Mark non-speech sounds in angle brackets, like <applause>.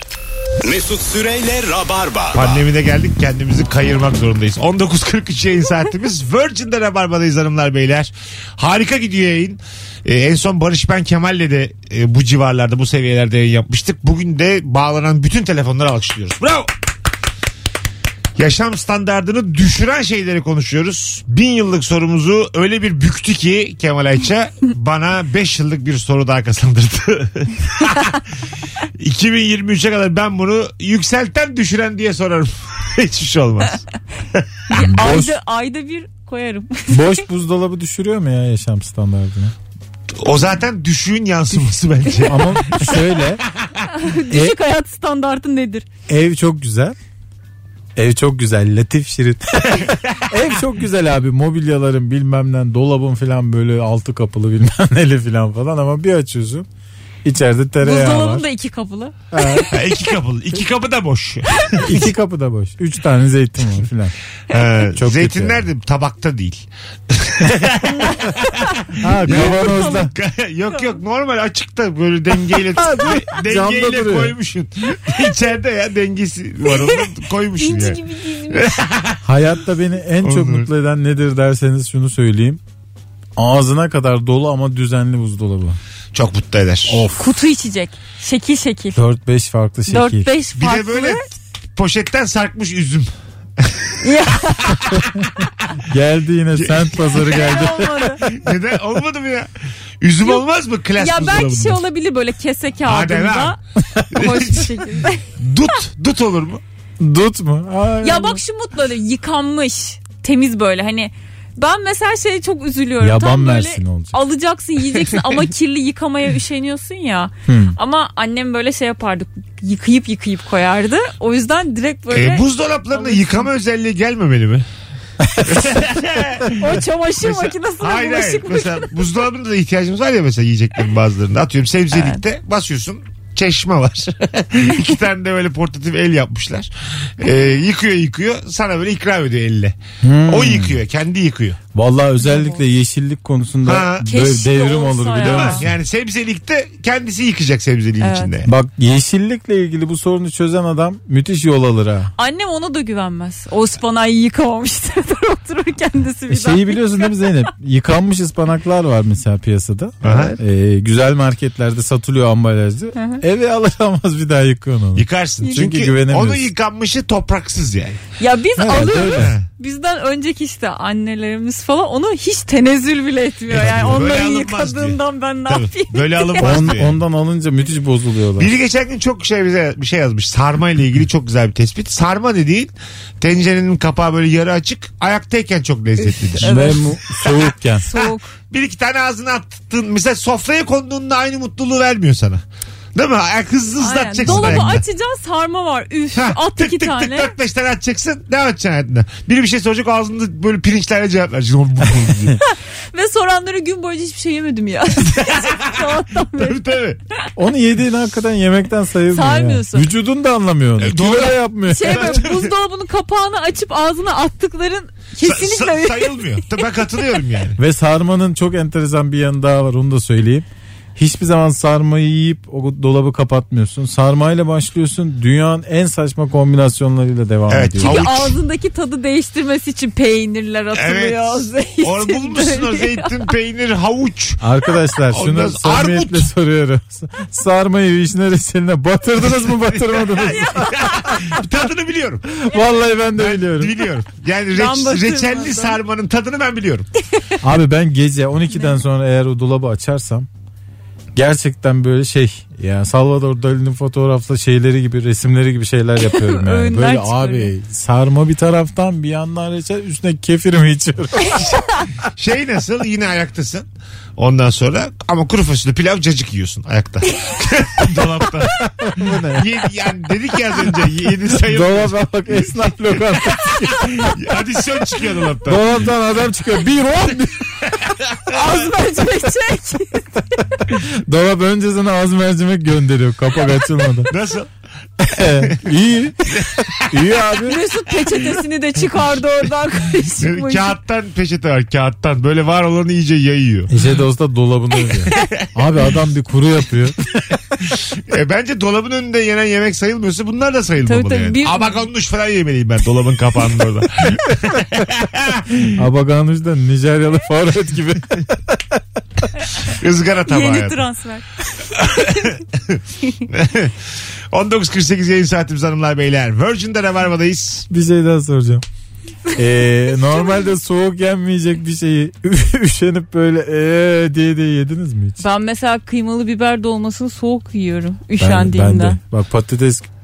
Mesut Süreyle Rabarba. Pandemide geldik kendimizi kayırmak zorundayız. 19.43 yayın saatimiz. Virgin'de Rabarba'dayız hanımlar beyler. Harika gidiyor yayın. Ee, en son Barış Ben Kemal'le de e, bu civarlarda bu seviyelerde yayın yapmıştık. Bugün de bağlanan bütün telefonları alkışlıyoruz. Bravo. Yaşam standartını düşüren şeyleri konuşuyoruz. Bin yıllık sorumuzu öyle bir büktü ki Kemal Ayça bana 5 yıllık bir soru daha kazandırdı. 2023'e kadar ben bunu yükselten düşüren diye sorarım. <laughs> Hiçbir şey olmaz. Boş, Ayda, ayda bir koyarım. <laughs> boş buzdolabı düşürüyor mu ya yaşam standartını? O zaten düşüğün yansıması <laughs> bence. Ama şöyle E? Düşük hayat standartı nedir? ev çok güzel. Ev çok güzel latif şirin. <laughs> Ev çok güzel abi mobilyaların bilmem ne dolabın falan böyle altı kapılı bilmem <laughs> neli falan falan ama bir açıyorsun içeride tereyağı var. Buzdolabım da iki kapılı. Ha, iki kapı. iki kapı da boş. İki kapı da boş. Üç tane zeytin var filan. <laughs> Ee, Çok zeytinler de tabakta değil. <laughs> Ha kavanozda. yok yok normal açıkta böyle <laughs> dengeyle Camda dengeyle duruyor. koymuşsun. <laughs> İçeride ya dengesi var onun koymuşsun İnci ya. gibi değilim. Hayatta beni en çok Olur. mutlu eden nedir derseniz şunu söyleyeyim. Ağzına kadar dolu ama düzenli buzdolabı. Çok mutlu eder. Kutu içecek. Şekil şekil. 4-5 farklı şekil. 4-5 Bir farklı. de böyle <laughs> poşetten sarkmış üzüm. <laughs> <laughs> Geldi yine sent pazarı geldi. Olmadı. Neden? Olmadı mı ya? Üzüm olmaz mı klas ya belki şey buzdolabında? olabilir böyle kese Hadi kağıdında. Hoş bir şekilde. <laughs> Dut. Dut olur mu? Dut mu? Ay. Hmm. ya bak şu mutlu öyle yıkanmış. Temiz böyle hani. Ben mesela şeye çok üzülüyorum. Yaban Tam böyle Mersin olacak. Alacaksın <laughs> yiyeceksin ama kirli yıkamaya üşeniyorsun ya. Hmm. Ama annem böyle şey yapardı. Yıkayıp yıkayıp koyardı. O yüzden direkt böyle E, buzdolaplarında yıkama özelliği gelmemeli mi? o çamaşır Mesela- makinesine Hayır hayır. bulaşık <laughs> mı? Mesela buzdolabında da ihtiyacımız var ya mesela yiyeceklerin bazılarında. Atıyorum sebzelikte basıyorsun çeşme var. <laughs> İki tane de böyle portatif el yapmışlar. E, yıkıyor yıkıyor sana böyle ikram ediyor elle. O Hmm. yıkıyor kendi yıkıyor. Hmm. Vallahi özellikle yeşillik Ha. konusunda böyle Keşke devrim olsa olur ya. biliyor Değil mi? musun? Yani sebzelikte kendisi yıkacak sebzeliğin Evet. içinde. Bak yeşillikle ilgili bu sorunu çözen adam müthiş yol alır ha. Annem ona da güvenmez. O ıspanayı <laughs> yıkamamıştır. Durup durur E kendisi bir Şeyi biliyorsun değil <laughs> mi Zeynep? Yıkanmış ıspanaklar var mesela piyasada. Aha. Ee, güzel marketlerde satılıyor ambalajlı. Eve alır almaz bir daha yıkıyorsun onu. Yıkarsın. Çünkü Çünkü, güvenemiyorsun. onun yıkanmışı topraksız yani. Ya biz Herhalde alıyoruz. öyle. Bizden önceki işte annelerimiz falan onu hiç tenezzül bile etmiyor. E, Yani tabii, böyle onların alınmaz yıkadığından ben ne Tabii. yapayım? Böyle <laughs> alınmaz On- diye. ondan alınca müthiş bozuluyorlar. Biri geçen gün çok şey bize bir şey yazmış. Sarma ile ilgili çok güzel bir tespit. Sarma dediğin tencerenin kapağı böyle yarı açık. Ayaktayken çok lezzetlidir. Ve mu- soğukken. Soğuk. bir iki tane ağzına attın. Mesela sofraya konduğunda aynı mutluluğu vermiyor sana. Değil mi? Ayak hızlı Aynen. ıslatacaksın. Dolabı ayakta. açacağız sarma var. Üf Ha, at iki tık tık tık tane. dört beş tane atacaksın. Ne atacaksın hayatında? Biri bir şey soracak ağzında böyle pirinçlerle cevap vereceksin. Ve soranlara gün boyunca hiçbir şey yemedim ya. <laughs> Sabahtan beri. tabii tabii. Onu yediğin hakikaten yemekten sayılmıyor. ya. Saymıyorsun. Vücudun da anlamıyor onu. E, Kilo doğru. da yapmıyor. <laughs> Şey böyle buzdolabının kapağını açıp ağzına attıkların Sa- kesinlikle sa- sayılmıyor. Tabii ben katılıyorum yani. <laughs> Ve sarmanın çok enteresan bir yanı daha var onu da söyleyeyim. Hiçbir zaman sarmayı yiyip o dolabı kapatmıyorsun. Sarmayla başlıyorsun. Dünyanın en saçma kombinasyonlarıyla devam Evet, ediyor. havuç. Çünkü ağzındaki tadı değiştirmesi için peynirler atılıyor. zeytin Or bulmuşsun o dönüyor. zeytin, peynir, havuç. Arkadaşlar Ondan- şunu samimiyetle Armut. soruyorum. <laughs> Sarmayı vişne reçeline batırdınız mı batırmadınız mı? Tadını biliyorum. Vallahi ben de biliyorum. Biliyorum. <laughs> Yani Ben reç- batırmadım. reçelli sarmanın tadını ben <laughs> biliyorum. Abi ben gece 12'den sonra eğer o dolabı açarsam gerçekten böyle şey ya Salvador Dali'nin fotoğrafla şeyleri gibi resimleri gibi şeyler yapıyorum yani. Öğünler böyle çıkarıyor. abi sarma bir taraftan bir yandan reçel üstüne kefir mi içiyorum? Şey nasıl yine ayaktasın. Ondan sonra ama kuru fasulye pilav cacık yiyorsun <laughs> ayakta. Dolapta. Ye- yani dedik ya az önce yedi sayı Dolaba bak esnaf lokanta. adisyon çıkıyor dolapta. <laughs> Dolaptan adam çıkıyor. Bir on. bir- Az mercimek çek. <laughs> Dolap öncesine az mercimek gönderiyor. Kapak açılmadan. Nasıl? İyi. İyi abi. Mesut peçetesini de çıkardı oradan karışık mıydı? Kağıttan peçete var kağıttan. Böyle var olanı iyice yayıyor. Eşe dosta dolabını övüyor. Abi adam bir kuru yapıyor. E, bence dolabın önünde yenen yemek sayılmıyorsa bunlar da sayılmamalı Tabii, tabii. yani. Bir- Abakonduş falan yemeliyim ben dolabın kapağının <laughs> orada. Abaganuş da Nijeryalı forvet gibi. Izgara tabağı. Yeni hayatım. transfer. 19.48 yayın saatimiz hanımlar beyler. Virgin'de Rabarba'dayız. bir şey <laughs> daha soracağım. Ee, normalde soğuk yenmeyecek bir şeyi <laughs> üşenip böyle ee diye diye yediniz mi hiç? Ben mesela kıymalı biber dolmasını soğuk yiyorum Ben- ben üşendiğimden. de. Bak patates